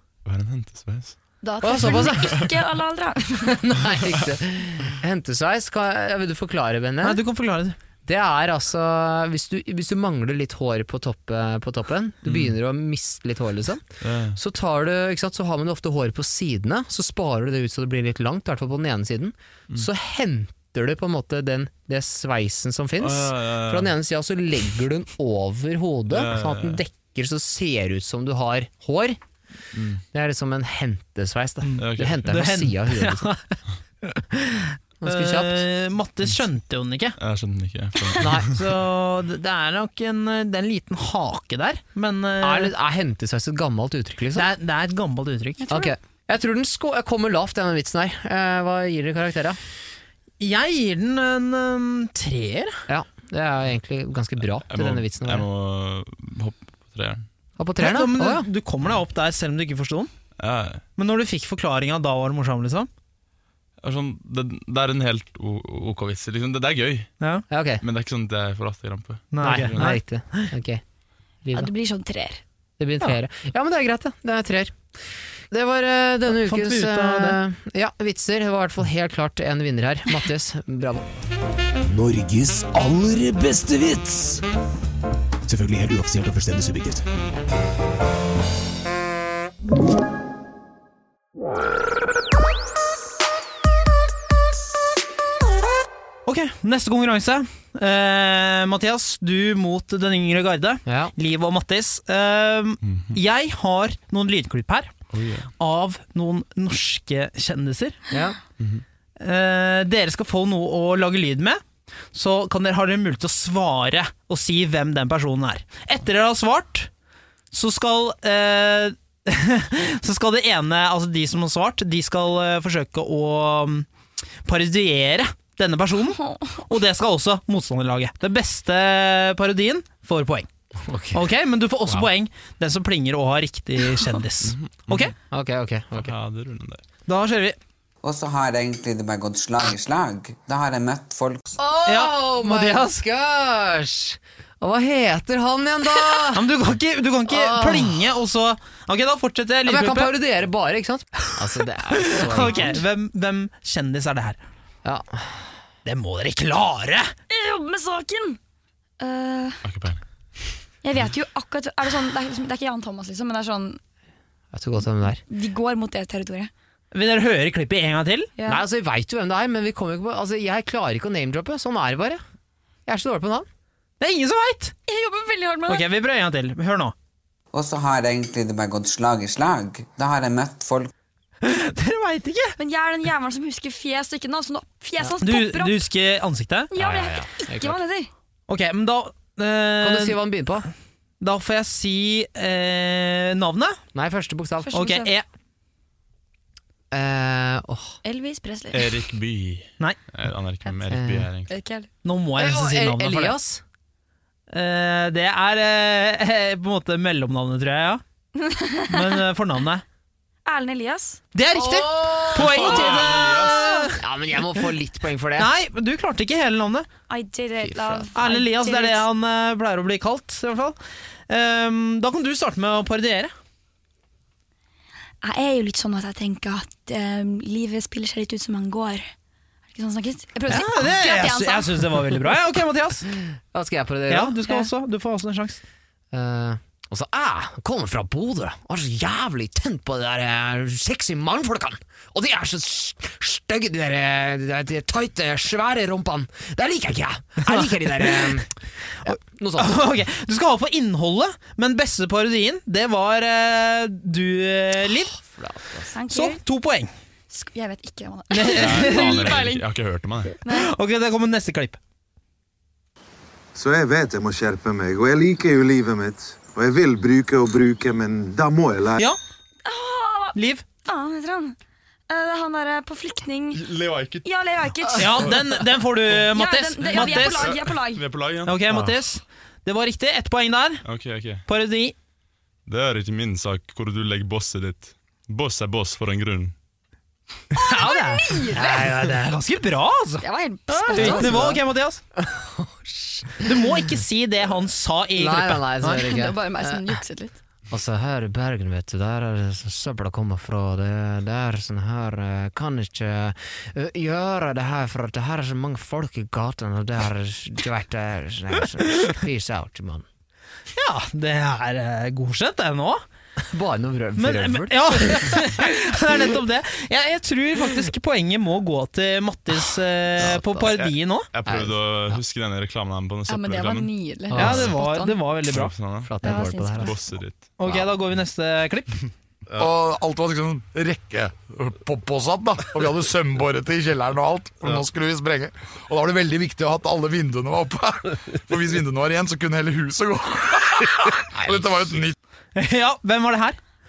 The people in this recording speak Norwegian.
Hva er en hentesveis? Da Å, treffer såpass, du ikke alle aldre. Nei, ikke Hentesveis, kan, ja, vil du forklare, Benny? Nei, du kan forklare det. Det er altså hvis du, hvis du mangler litt hår på, toppe- på toppen, Mm. du begynner å miste litt hår, liksom, Eh, så, tar du, ikke sant, så har man jo ofte hår på sidene, så sparer du det ut så det blir litt langt, i hvert fall på den ene siden. Mm. Så henter du på en måte den, det sveisen som fins. eh, Fra den ene sida så legger du den over hodet, Ja, ja, ja. sånn at den dekker så ser det ut som du har hår. Det er liksom en hentesveis. Da. Ja, Mm. ok. Du henter Du den fra hent- sida av huet. Liksom. Ganske kjapt. Eh, Matte skjønte jo den ikke. Jeg skjønner den ikke. For- Nei. Så det det er nok en, eh, det er en liten hake der, men eh, Er, det- er hentesveis et gammelt uttrykk, det, liksom? er, det er et gammelt uttrykk. Jeg tror, jeg tror den sko jeg kommer lavt, denne vitsen her. Eh, hva gir dere karakter, da? Jeg gir den en eh, treer. Ja, det er egentlig ganske bra Jeg til må, denne vitsen. å jeg være. må hoppe på treeren. Ja, på treeren, da? Ja, men Å, ja. du, du kommer deg opp der selv om du ikke forsto den. Ja, Men når du fikk forklaringa, da var det morsom, liksom? det er sånn, det, det er en helt o- ok vits. Liksom. Det, det er gøy, Ja. ja, ok. men det er ikke sånn at jeg får latterkramp på. Nei, Nei, ok. det er riktig. Ok. Liv, Ja, da? det blir sånn treer. Det blir en treer. Ja. men det er greit, det. Det er treer. Det var eh, denne Fant vi ukes ut av eh, ja, vitser. Det var i hvert fall helt klart en vinner her. Mattis, bravo. Norges aller beste vits! Selvfølgelig helt uoffisielt og fullstendig subjektivt. Ok, neste konkurranse. Eh, Mathias, du mot den yngre garde. Ja. Liv og Mattis. Eh, Jeg har noen lydklipp her Oi, ja. av noen norske kjendiser. Ja. Eh, dere skal få noe å lage lyd med. Så kan dere, har dere mulighet til å svare og si hvem den personen er. Etter dere har svart, så skal eh, Så skal det ene, altså de som har svart, de skal eh, forsøke å mm, parodiere denne personen. Og det skal også motstanderlaget. Den beste parodien får poeng. Ok, Ok, Men du får også Wow. poeng den som plinger og har riktig kjendis. Ok, ok. ok. Ja, det runder der. Da kjører vi. Og så har egentlig det bare gått slag i slag. Da har jeg møtt folk Ja, Oh my Mathias. gosh! Og hva heter han igjen, da? Ja, men du kan ikke, du kan ikke Åh. plinge og så Ok, da fortsetter jeg Ja, men jeg kan lydklippet. parodiere bare, ikke sant? Altså, det er så Ok, hvem, hvem kjendis er det her? Ja. Det må dere klare! Jeg jobber med saken! Eh, Har ikke peiling. jeg vet jo akkurat er det, sånn, det, er, liksom- det er ikke Jan Thomas, liksom, men det er sånn Jeg vet jo godt hvem det er. De går mot det territoriet. Vil dere høre klippet en gang til? Ja. Nei, altså, Vi veit jo hvem det er, men vi kommer jo ikke på Altså, jeg klarer ikke å name-droppe. Sånn er det bare. Jeg er så dårlig på navn. Det er ingen som veit! Jeg jobber veldig hardt med det. Ok, vi prøver en gang til. Hør nå. Og så har egentlig det bare gått slag i slag. Da har jeg møtt folk Dere veit ikke! Men jeg er den jævelen som husker fjes og ikke navn. Så nå fjeset hans Du, du popper opp. husker ansiktet? Ja, Ja, men ja, ja. jeg vet Helt ikke hva han heter. Ok, men da eh, Kan du si hva den begynner på? Da får jeg si eh, navnet. Nei, første bokstav. Første Ok, bokstav. E. Eh, åh. Elvis Presley. Eh. Erik Bye. Nei. Eh, Han er ikke med, men Erik Bye er egentlig Ikke helt. Nå må jeg nesten si Eh, navnet. for det. Elias. Eh, det er eh, på en måte mellomnavnet, tror jeg. ja Men eh, fornavnet. Erlend Elias. Det er riktig! Poeng til det! Ja, men jeg må få litt poeng for det. Nei, men du klarte ikke hele navnet. I did it, Fy faen. love. Erlend I Elias, did det er det it. han eh, pleier å bli kalt. I hvert fall. Ehm, da kan du starte med å parodiere. Jeg er jo litt sånn at jeg tenker at eh, livet spiller seg litt ut som man går. Er det ikke sånn han snakket? Jeg prøvde å si det, akkurat det jeg han sy- sa. jeg syns det var veldig bra. Ja, ok, Mathias. Da skal jeg parodiere. Ja, du, skal også, du får også en sjanse. Eh, og så jeg kommer fra Bodø og er så jævlig tent på de der eh, sexy mannfolkene. Og de er så s- stygge, de der, eh, de der de tighte, svære rumpene. Det liker jeg ikke, jeg. Jeg liker de der eh, ja, Noe sånt. Ok, Du skal ha for innholdet, men beste parodien, det var eh, du, eh, Liv. Thank Så you. to poeng. Sk- Jeg vet ikke hvem han er. Jeg, aner egentlig ikke. jeg har ikke hørt om han. jeg. Ok, Der kommer neste klipp. Så jeg vet jeg må skjerpe meg, og jeg liker jo livet mitt. Og jeg vil bruke og bruke, men da må jeg lære. Ja. Liv. Faen heter han. Eh, det er han derre på flyktning Leo Ajkic. Ja, Leo Ajkic. Ja, den, den får du, Mattis. den- den- ja, vi er på Mattis. lag. Vi er på lag. Vi er på lag, ja. Ok, Mattis. Det var riktig. Ett poeng der. Ah, ok, ok. Parodi. Det er ikke min sak hvor du legger bosset ditt. Boss er boss for en grunn. Ja, det er, Nei, nei, det er ganske bra, altså. Jeg var helt spot Høyt on. nivå, ok, Mathias? Oh, Du må ikke si det han sa i klippet. så gjør Det var bare meg som jukset litt. Altså her i Bergen, vet du, der er det sånn så- søpla kommer fra. Det, det er sånn her eh, Kan ikke eh, gjøre det her, for at det her er så mange folk i gatene, og det er Du vet, det er sånn her, så- Peace out, mann. Ja, det er eh, godkjent, det nå. Bare noe vrøvl. Men, men, ja, det er nettopp det. Jeg, jeg tror faktisk poenget må gå til Mattis eh, på parodien nå. Jeg prøvde å huske denne reklamen her på den Ja, men det var søppelreklamen. nydelig. Ja, det var, det var veldig bra. Sånn, ja. Flate jeg Ja, går på det her. altså. Bosset ditt. Ok, da går vi neste klipp. Og alt var liksom rekke på, påsatt, da. Og vi hadde sømborete i kjelleren og alt, for nå skulle vi sprenge. Og da var det veldig viktig å ha at alle vinduene var oppe. For hvis vinduene var igjen, så kunne hele huset gå. Og dette var jo et nytt Ja, hvem var det her?